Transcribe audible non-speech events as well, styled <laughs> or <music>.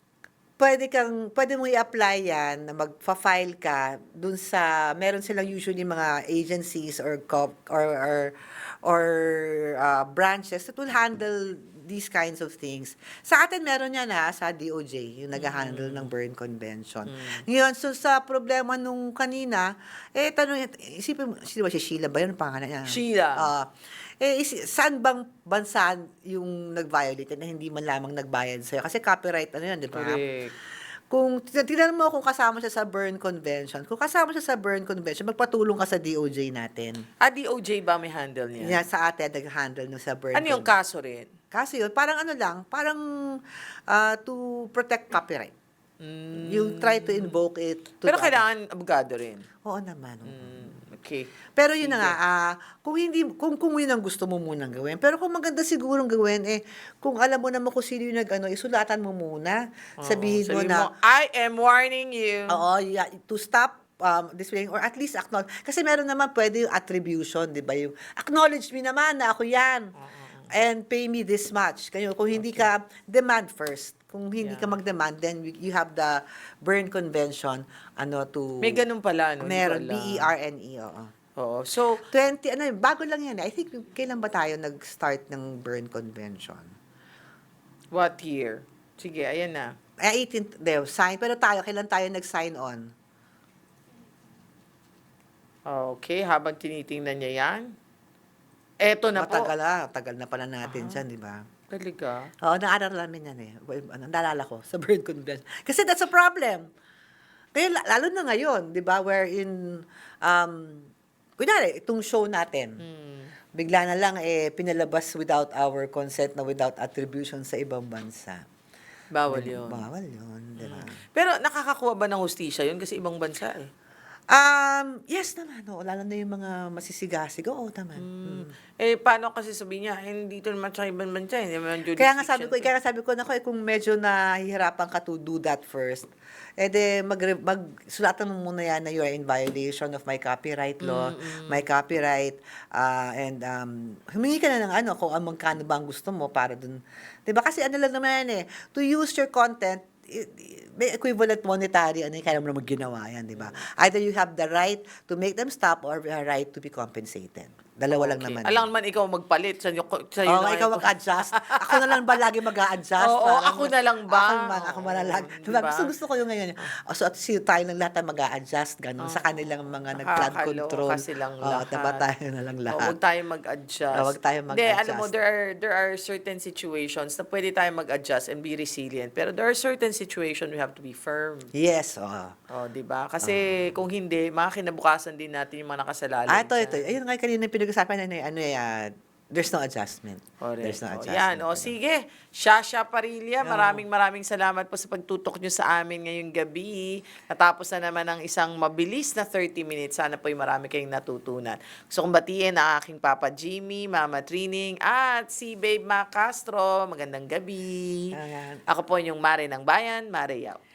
pwede kang, pwede mo i-apply yan na magfa-file ka dun sa, meron silang usually mga agencies or co- or or, or uh, branches that will handle these kinds of things. Sa atin meron yan ha, sa DOJ, yung nag-handle ng Berne Convention. Ngayon, so sa problema nung kanina, eh, tanong, isipin mo, sino ba si Sheila ba yun? ang Pangalan niya? Sheila. Ah, eh, is, saan bang bansa yung nag-violate na hindi man lamang nagbayad sa'yo? Kasi copyright, ano yan, di ba? Correct. Kung tignan mo kung kasama siya sa Berne Convention, kung kasama siya sa Berne Convention, magpatulong ka sa DOJ natin. Ah, DOJ ba may handle niya? Yan, sa atin, nag-handle no sa Berne Ano yung kaso rin? Kasi yun, parang ano lang, parang ah, to protect copyright. You try to invoke it. To. Pero the- kailangan abogado rin. Oo naman. Mm, okay. Pero yun na nga, ah, kung hindi kung kung yun ang gusto mo munang gawin. Pero kung maganda sigurong gawin eh kung alam mo naman kung sino yung nag-ano, isulatan mo muna. Sabihin mo na I am warning you. oo, yeah, to stop um, displaying or at least acknowledge. Kasi meron naman pwede yung attribution, 'di ba? Yung acknowledge me naman na ako 'yan. And pay me this much. Kayo, kung hindi ka demand first. Kung hindi ka Yeah. mag-demand, then you have the Berne Convention ano to May ganun pala, no? Hindi ko Meron, alam. B-E-R-N-E, oo. Oo. So, 20, ano bago lang yan. eh. I think, kailan ba tayo nag-start ng Berne Convention? what year? Sige, ayan na. Eh, 18, de, sign. Pero tayo, kailan tayo nag-sign on? Okay, habang tinitingnan niya yan. Eto na Matagal po. na, tagal na pala natin dyan, di ba? Talaga? Oo, naaral namin yan eh. Well, Ano, naalala ko, <laughs> sa Berne Convention. Kasi that's a problem. Kaya la- lalo na ngayon, di ba, wherein, um, kunyari, itong show natin, Hmm. bigla na lang eh, pinalabas without our consent na without attribution sa ibang bansa. Bawal yun. Bawal yun, di ba? Pero nakakakuha ba ng hustisya yun? Kasi ibang bansa eh. Um, yes naman, oo. Lalo na yung mga masisigasig. Oo, naman. Mm. Eh, paano kasi sabihin niya, eh, dito naman sa ibang bansa, hindi naman Kaya nga sabi ko, jurisdiction. kaya nga sabi ko, nako, eh, kung medyo nahihirapan ka to do that first, eh de, mag, mag, sulatan mo muna yan na you are in violation of my copyright law, my copyright, uh, and um, humingi ka na ng ano, kung ang magkano ba ang gusto mo para dun. 'Di ba Kasi ano lang naman yan eh, to use your content, may equivalent monetary, ano yung kaya mo naman ginawa yan, di ba? Either you have the right to make them stop or the right to be compensated. Dalawa lang naman. Alam naman ikaw magpalit. Sa iyo, sa iyo na ikaw kayo- mag-adjust. Ako na lang ba lagi mag-a-adjust? Oo, Parang- ako na lang ba? Ako, man, ako lang. Oo, Diba? diba? Gusto, gusto ko yung ngayon. O, so, at si tayo lang lahat ang mag-a-adjust, ganun, sa kanilang mga nag-plan Nakakaloka control. silang Oo, lahat. diba tayo na lang Oo, lahat. Huwag tayo mag-adjust. Oo, huwag tayo Hindi, alam mo, mag-adjust. there are, there are certain situations na pwede tayo mag-adjust and be resilient. Pero there are certain situations we have to be firm. Yes, oo. Oh, 'di ba? Kasi kung hindi, makakinabukasan din natin yung mga nakasalalay. Ah, ito, dyan. ito. Ayun nga kanina yung pinag-usapan na ano, eh, ah, there's no adjustment. Correct. There's no Oh, adjustment. Yan, o sige. Shasha Parilla, maraming maraming salamat po sa pagtutok nyo sa amin ngayong gabi. Natapos na naman ang isang mabilis na 30 minutes. Sana po marami kayong natutunan. Gusto kong batiin ang aking Papa Jimmy, Mama Trining, at si Babe Ma Castro. Magandang gabi. Ayan. Ako po yung Mare ng Bayan, Mare Yao.